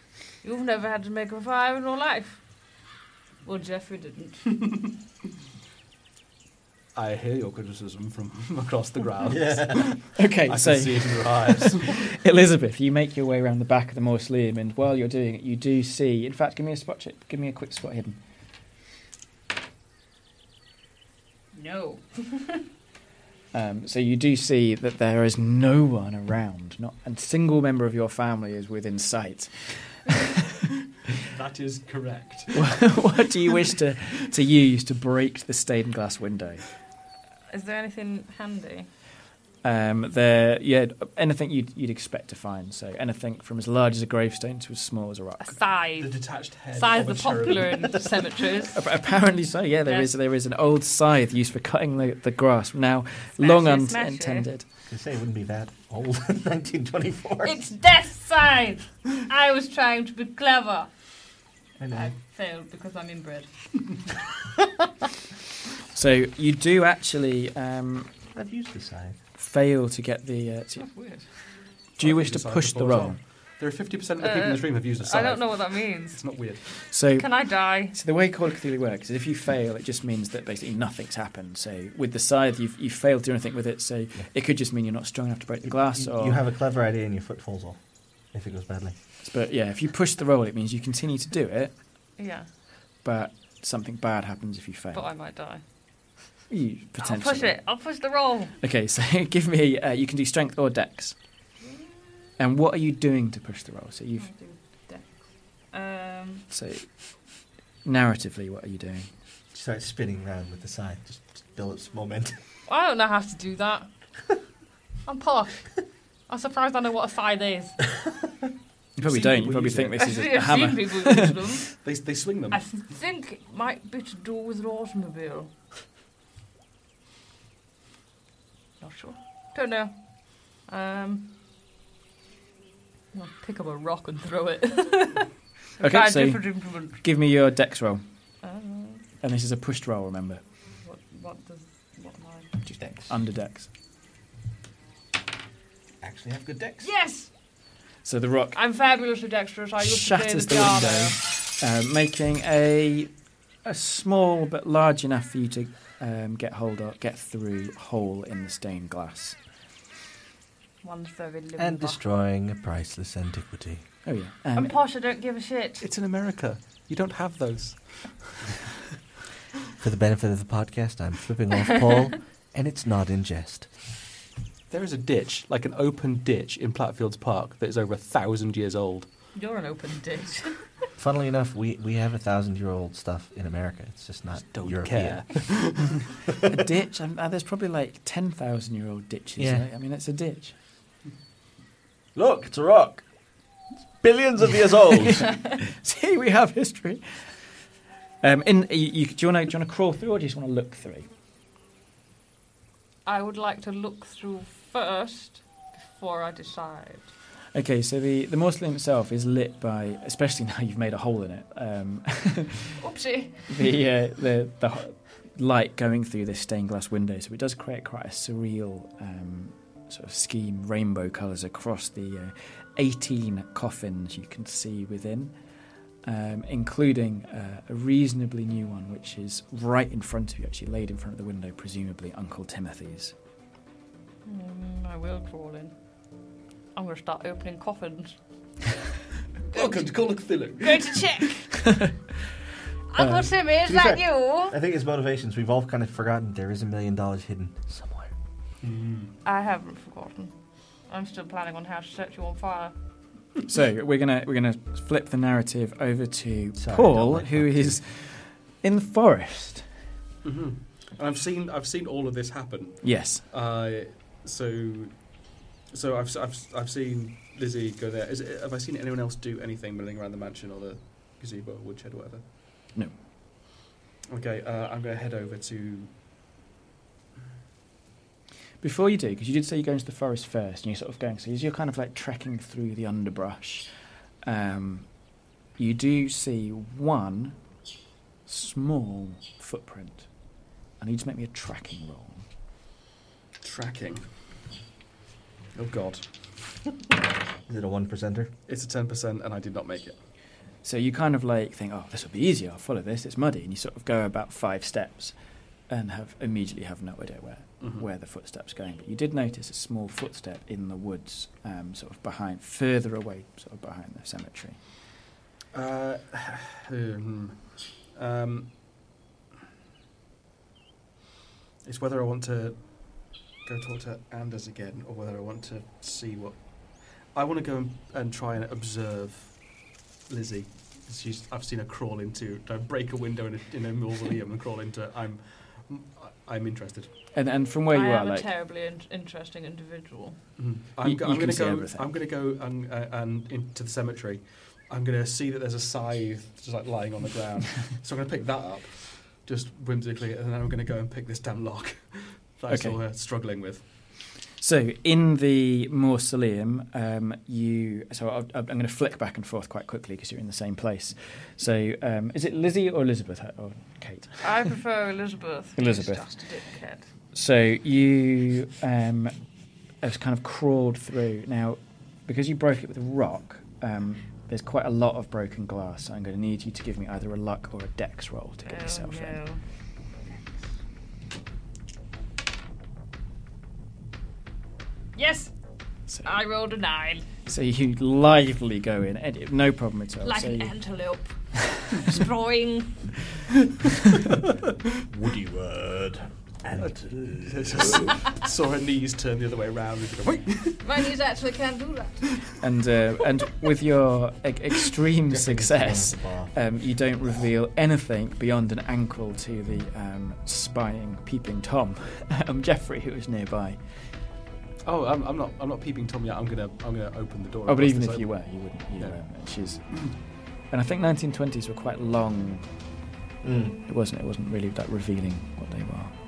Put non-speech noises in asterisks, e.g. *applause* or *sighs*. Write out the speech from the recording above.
You've never had to make a fire in your life. Well, Jeffrey didn't. I hear your criticism from *laughs* across the *laughs* grounds. I *laughs* okay, can so see it in your eyes. *laughs* Elizabeth, you make your way around the back of the mausoleum, and while you're doing it, you do see. In fact, give me a spot check. Give me a quick spot hidden. No. Um, so you do see that there is no one around. Not a single member of your family is within sight. *laughs* that is correct. *laughs* what do you wish to to use to break the stained glass window? Is there anything handy? Um, there, yeah, anything you'd, you'd expect to find. So anything from as large as a gravestone to as small as a A rock. The scythe. detached head. Scythes of are a cherub. *laughs* popular in cemeteries. Ap- Apparently so. Yeah, there Yeah. is there is an old scythe used for cutting the, the grass. Now, Smash long it, smash it. unintended. To say it wouldn't be that old in *laughs* 1924. It's death scythe! I was trying to be clever. I I know. failed because I'm inbred. So you do actually um, I've used the scythe. fail to get the. Uh, to, Weird. do you I've wish used to a scythe push the before as roll? well. There are 50% of the people Uh, in this room have used a I scythe. don't know what that means. It's not weird. So. Can I die? So the way Call of Cthulhu works is if you fail, it just means that basically nothing's happened. So with the scythe, you've, you've failed to do anything with it. So it could just mean you're not strong enough to break the glass. You, or you have a clever idea and your foot falls off if it goes badly. But yeah, if you push the roll, it means you continue to do it, Yeah, but something bad happens if you fail. but I might die. you, I'll potentially. push it. I'll push the roll. Okay, so *laughs* give me. Uh, you can do strength or dex. And what are you doing to push the roll? So you've. I'll do dex. Um, So, narratively, what are you doing? Start spinning round with the scythe. Just build its momentum. *laughs* I don't know how to do that. I'm posh. I'm surprised I know what a scythe is. You probably seen don't. You people probably use think it. this is *laughs* Actually, a *laughs* I've hammer. seen people use them. *laughs* They, they swing them. I think it might be to do with an automobile. Not sure. Don't know. Um, I'll pick up a rock and throw it. *laughs* Okay, Buy a so- different implement. Give me your dex roll. Uh. Um, And this is a pushed roll, remember? what, what does what mine? Just decks. Under dex. Actually, have good decks. Yes, So the rock I'm fabulously dexterous. I used shatters to the play the, window, uh, making a a small but large enough for you to um, get hold of, get through hole in the stained glass. One very living. And part. destroying a priceless antiquity. Oh yeah. I'm Um, posh. I don't give a shit. It's in America. You don't have those. For the benefit of the podcast, I'm flipping off *laughs* Paul, and it's not in jest. There is a ditch, like an open ditch in Plattfields Park that is over a thousand years old. You're an open ditch. Funnily enough, we, we have a thousand year old stuff in America. It's just not Just don't European. care. a ditch. Um, uh, there's probably like ten thousand year old ditches. Yeah. right? I mean, it's a ditch. Look, it's a rock. Billions of years old. *laughs* See, we have history. Um, in, you, you, do you want to crawl through or do you just want to look through? *laughs* I would like to look through first before I decide. Okay, so the, the mausoleum itself is lit by, especially *laughs* now you've made a hole in it, um, *laughs* Oopsie. the, uh, the, the ho- light going through this stained glass window. So it does create quite a surreal um, sort of scheme, rainbow colours across the uh, 18 coffins you can see within, um, including uh, a reasonably new one, which is right in front of you, actually laid in front of the window, presumably Uncle Timothy's. Mm, I will crawl in. I'm going to start *laughs* opening coffins. Welcome to Call of Cthulhu. Go *laughs* to check. Uncle Um, Timmy, is Uh, to be fair- that you? I think it's motivations. We've all kind of forgotten there is a million dollars hidden somewhere. Mm-hmm. I haven't forgotten. I'm still planning on how to set you on fire. Hmm. So we're gonna we're gonna flip the narrative over to Sorry, I don't Paul, like who that too. is in the forest. Mm-hmm. And I've seen I've seen all of this happen. Yes. Uh, so, so I've, s- I've s- I've seen Lizzie go there. Is it, have I seen anyone else do anything milling around the mansion or the gazebo or woodshed or whatever? No. Okay, uh, I'm going to head over to. Before you do, because you did say you're going to the forest first, and you're sort of going. So as you're kind of like trekking through the underbrush, um, you do see one small footprint. I need to make me a tracking roll. Tracking. Oh god. Is it a one percenter? It's a 10% and I did not make it. So you kind of like think, oh, this will be easier. I'll follow this. It's muddy, and you sort of go about five steps, and have immediately have no idea where Mhm. where the footsteps going. But you did notice a small footstep in the woods, um, sort of behind, further away, sort of behind the cemetery. Uh, *sighs* hmm. um, it's whether I want to go talk to Anders again or whether I want to see what. I want to go and, and try and observe Lizzie. 'cause She's, I've seen her crawl into, uh, break a window in a, in a mausoleum and crawl into. I'm, I'm interested. And and from where I you am are, a like terribly in- interesting individual. Mhm. You- I'm, go- you can I'm going to see go. everything. I'm going to go and, uh, and into the cemetery. I'm going to see that there's a scythe just like lying on *laughs* the ground. so I'm going to pick that up, just whimsically, and then I'm going to go and pick this damn lock *laughs* that I Okay. saw her struggling with. so in the mausoleum, um, you. So I'll, I'm going to flick back and forth quite quickly because you're in the same place. So um, is it Lizzie or Elizabeth uh, or Kate? *laughs* I prefer Elizabeth. She's Elizabeth. just a dickhead. So you um, have kind of crawled through. Now, because you broke it with a rock, um, there's quite a lot of broken glass. So I'm going to need you to give me either a luck or a dex roll to get Oh, yourself in. no. Yes, So, I rolled a nine, so you lively go in, and it- no problem at all. like so an you- *laughs* antelope, destroying. Woody uh, word. *laughs* saw her knees turn the other way around. And go, Wait! *laughs* My knees actually can do that. and uh, and with your e- extreme success, um, you don't reveal anything beyond an ankle to the um, spying, peeping Tom, *laughs* um, Jeffrey, who is nearby. Oh, I'm, I'm not. I'm not peeping Tom yet. I'm going to. I'm going to open the door. Oh, but across even this if you open- were, you wouldn't. You Yeah. were. She's, and I think 1920s were quite long. Hmm. It wasn't. It wasn't really that revealing what they were.